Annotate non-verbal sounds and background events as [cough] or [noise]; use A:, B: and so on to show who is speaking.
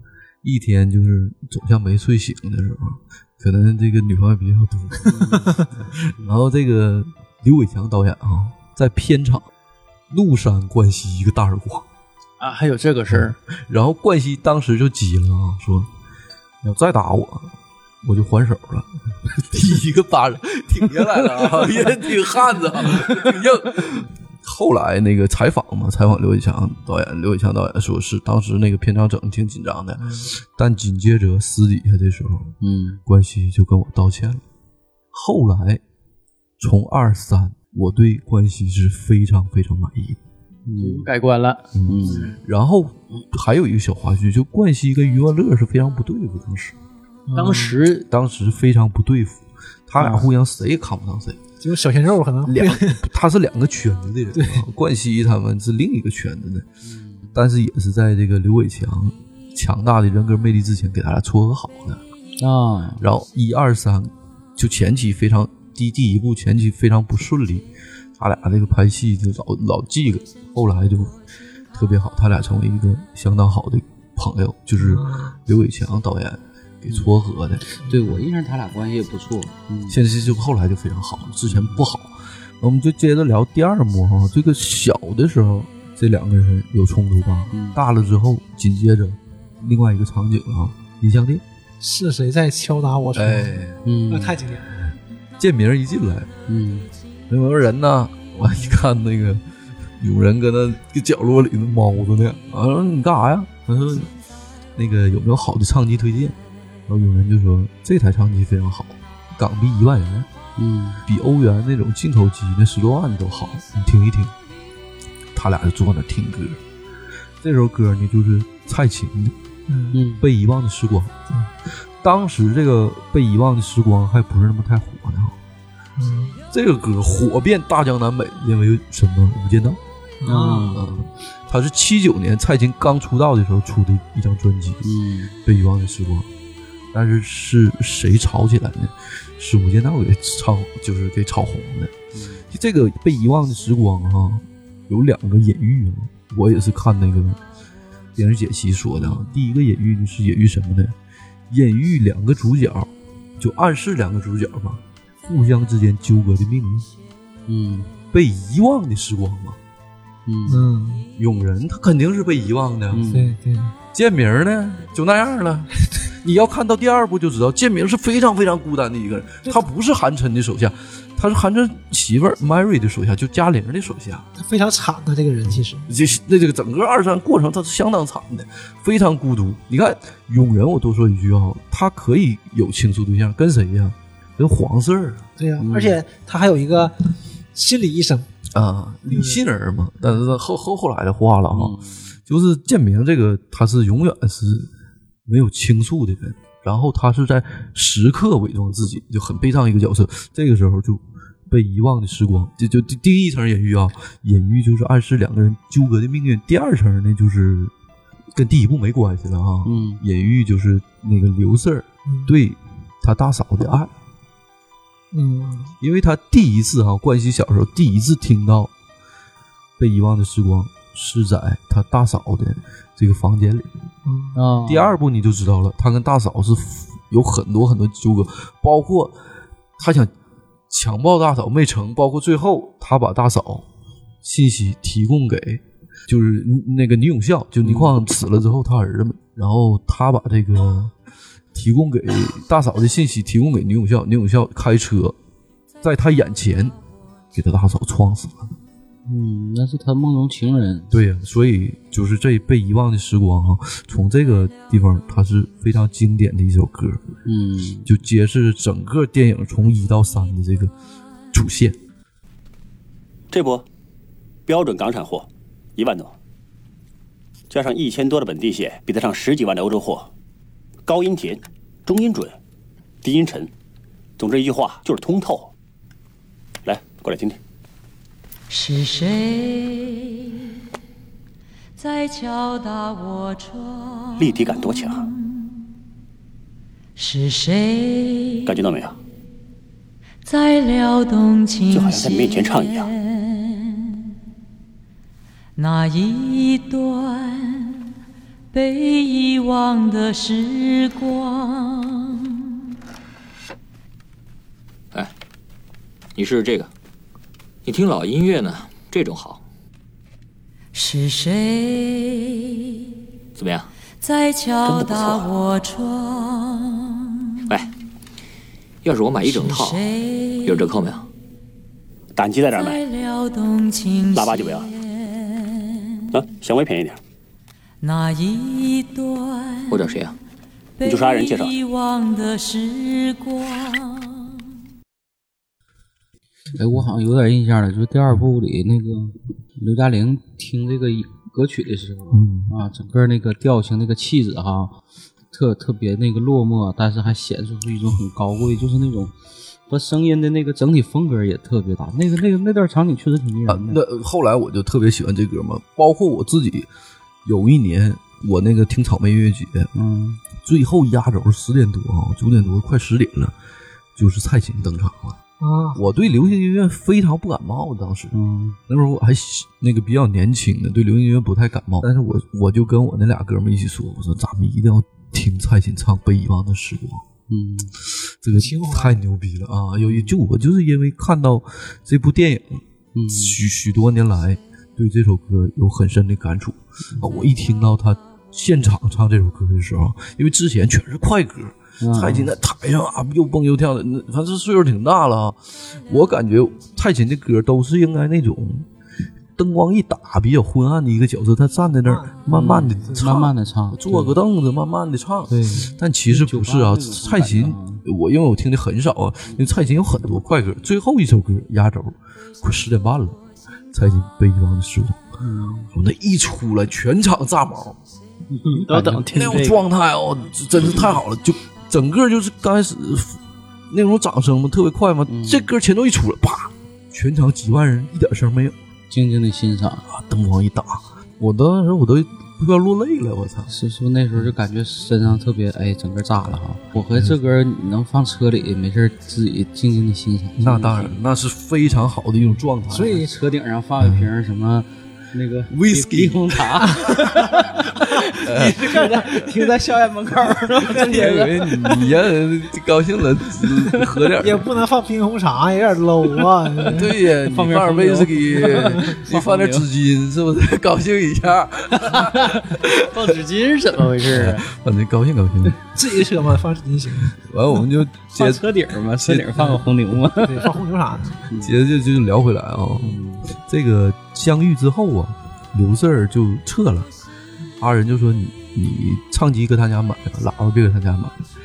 A: 一天就是总像没睡醒的时候，可能这个女朋友比较多。然后这个刘伟强导演啊，在片场怒扇冠希一个大耳光，
B: 啊，还有这个事儿，
A: 然后冠希当时就急了啊，说：“你要再打我，我就还手了。” [laughs] 第一个巴掌挺下来了啊， [laughs] 也挺汉子啊， [laughs] 挺硬。后来那个采访嘛，采访刘伟强导演，刘伟强导演说是当时那个片场整得挺紧张的，但紧接着私底下的时候，
C: 嗯，
A: 关系就跟我道歉了。后来从二三，我对关系是非常非常满意的。
B: 改观了，
A: 然后还有一个小花絮，就冠希跟余文乐是非常不对付，当时嗯
B: 当时
A: 当时非常不对付，他俩互相谁也看不上谁，
D: 结果小鲜肉可能
A: 两他是两个圈子的人啊，冠希他们是另一个圈子的，但是也是在这个刘伟强强大的人格魅力之前给他俩撮合好的，
C: 啊，
A: 然后一二三就前期非常第第一部前期非常不顺利，他俩这个拍戏就老老记个，后来就特别好，他俩成为一个相当好的朋友，就是刘伟强导演给撮合的，
C: 对我印象他俩关系也不错。嗯，
A: 现在就后来就非常好，之前不好。我们就接着聊第二幕哈，这个小的时候这两个人有冲突吧，大了之后紧接着另外一个场景啊，音像店，
D: [laughs] 是谁在敲打我窗？
A: 哎，
D: 那
C: 嗯
D: 太经典了。
A: 建明一进来。
C: 嗯，
A: 没有人呢。 [laughs] 我一看那个有人搁那个角落里头猫着呢，啊，说你干啥呀？他说那个有没有好的唱机推荐？然后有人就说这台唱机非常好，港币一万元，嗯，比欧元那种进口机那十多万的都好，你听一听。他俩就坐那听歌，这首歌呢就是蔡琴的
C: 嗯
A: 《被遗忘的时光》。当时这个《被遗忘的时光》还不是那么太火呢，这个歌火遍大江南北，因为什么《无间道》
C: 啊，
A: 啊、它是七九年蔡琴刚出道的时候出的一张专辑《
C: 嗯
A: 被遗忘的时光》，但是是谁炒起来呢？是《无间道》给炒，就是给炒红的。这个《被遗忘的时光》哈，有两个隐喻啊，我也是看那个电影解析说的。啊。第一个隐喻就是隐喻什么呢？隐喻两个主角，就暗示两个主角吧，互相之间纠葛的命运。
C: 嗯
A: 被遗忘的时光嘛，
C: 嗯，
D: 嗯，
A: 永仁他肯定是被遗忘的。啊
C: 嗯
D: 对对，
A: 建明呢，就那样 [laughs] 了。你要看到第二部就知道，建明是非常非常孤单的一个人，他不是韩琛的手下，他是韩琛媳妇儿 Mary 的手下，就嘉玲的手下。
D: 他非常惨的这个人，其实
A: 这那这个整个二战过程，他是相当惨的，非常孤独。你看永仁，我多说一句啊，他可以有倾诉对象，跟谁呀、跟黄四儿
D: 对呀、而且他还有一个心理医生，
A: 啊，理性人嘛。但是他后后后来的话了啊，就是建明这个他是永远是没有倾诉的人，然后他是在时刻伪装自己，就很悲伤一个角色。这个时候就被遗忘的时光，就就第第一层隐喻啊，隐喻就是暗示两个人纠葛的命运。第二层呢，就是跟第一部没关系了啊，
C: 嗯，
A: 隐喻就是那个刘四儿对他大嫂的爱，
D: 嗯，
A: 因为他第一次哈、冠希小时候第一次听到《被遗忘的时光》是在他大嫂的这个房间里。
B: 啊，
A: 第二部你就知道了，他跟大嫂是有很多很多纠葛，包括他想强暴大嫂没成，包括最后他把大嫂信息提供给就是那个倪永孝，就倪匡死了之后他儿子们，然后他把这个提供给大嫂的信息提供给倪永孝，倪永孝开车在他眼前给他大嫂撞死了。
C: 嗯，那是他梦中情人。
A: 对呀、所以就是这被遗忘的时光啊，从这个地方，它是非常经典的一首歌，
C: 嗯，
A: 就揭示整个电影从一到三的这个主线。
E: 这不，标准港产货，一万多，加上一千多的本地蟹，比得上十几万的欧洲货，高音甜，中音准，低音沉，总之一句话就是通透。来，过来听听。
F: 是谁在敲打我窗？
E: 立体感多强，啊
F: 是谁
E: 感觉到没有？
F: 在撩动琴弦？
E: 就好像在面前唱一样。
F: 那一段被遗忘的时光。
G: 哎，你试试这个，你听老音乐呢，这种好，
F: 是谁
G: 怎么样？
F: 在敲
G: 真的不错
F: 打
G: 啊
F: 我窗？
G: 哎，要是我买一整套
F: 是，谁
G: 有折扣没有？
E: 胆机在哪儿
F: 在
E: 买？
F: 撩动琴弦？
E: 腊八就不要了啊，香味便宜点。
F: 那一段
G: 我找谁啊？
F: 被
E: 你就
F: 遗
E: 是阿仁介绍啊的
F: 忘的时光。
C: 哎，我好像有点印象了，就是第二部里那个刘嘉玲听这个歌曲的时候，
A: 嗯
C: 啊，整个那个调性、那个气质哈，特特别那个落寞，但是还显示出一种很高贵，就是那种和声音的那个整体风格也特别搭。那个那个那段场景确实挺迷
A: 啊，
C: 人的。
A: 那后来我就特别喜欢这歌嘛，包括我自己有一年我那个听草莓音乐节，
C: 嗯
A: 最后压轴十点多啊，九点多快十点了，就是蔡琴登场了。
D: 啊，
A: 我对流行音乐非常不感冒，当时，
C: 嗯
A: 那时候我还小那个比较年轻的，对流行音乐不太感冒。但是我我就跟我那俩哥们一起说，我说咱们一定要听蔡琴唱《被遗忘的时光》，
C: 嗯
A: 这个
D: 情怀
A: 太牛逼了啊！有一就我就是因为看到这部电影，
C: 嗯
A: 许许多年来对这首歌有很深的感触。
C: 嗯
A: 啊我一听到他现场唱这首歌的时候，因为之前全是快歌，
C: 嗯
A: 蔡琴在台上啊又蹦又跳的，那反正岁数挺大了啊。我感觉蔡琴的歌都是应该那种灯光一打比较昏暗的一个角色，她站在那儿慢慢的
C: 嗯
A: 唱，
C: 慢慢的唱，
A: 坐个凳子慢慢的唱。
C: 对，
A: 但其实不是
C: 酒吧那
A: 啊，
C: 种
A: 蔡琴
C: 感觉啊，
A: 我因为我听的很少啊，因为蔡琴有很多快歌，最后一首歌压轴，快十点半了，蔡琴被遗忘的时光，我那一出来全场炸毛，嗯
B: 都要等听
A: 那种
B: 这个。
A: 状态哦，真是太好了，就整个就是刚开始那种掌声嘛，特别快嘛，这歌前奏一出来，啪，全场几万人一点声没有，
C: 静静的欣赏。
A: 啊，灯光一打，我当时我都都要落泪了，我操！
C: 是是不是那时候就感觉身上特别哎，整个炸了哈？我和这歌你能放车里，没事儿自己静静的欣赏。
A: 那当然，那是非常好的一种状态。啊
C: 所以车顶上放一瓶什么那个
A: Whisky
C: 柠檬茶，你是干啥？停在校园门口儿，
A: 真以为你让人高兴了，嗯喝点儿。
D: 也不能放冰红茶，有点 low 啊。
A: [laughs] 对呀，你
B: 放
A: 放
B: 点
A: 点
B: 红
A: 威
B: 牛
A: 士忌，你放点
B: 红
A: 纸巾，是不是 [laughs] 高兴一下？
B: 放纸巾是怎么回事啊？
A: 反正高兴高兴。
D: 自己的车嘛，放纸巾行，
A: 完，我们就 [laughs] 接
C: 放车顶儿嘛，车顶儿放个红牛
A: [laughs]
C: 嘛。
D: 对，放红牛啥的。
A: 接着就聊回来啊、
D: 嗯
A: 这个相遇之后啊，刘四儿就撤了，阿仁就说你你唱机搁他家买吧，喇叭别搁他家买。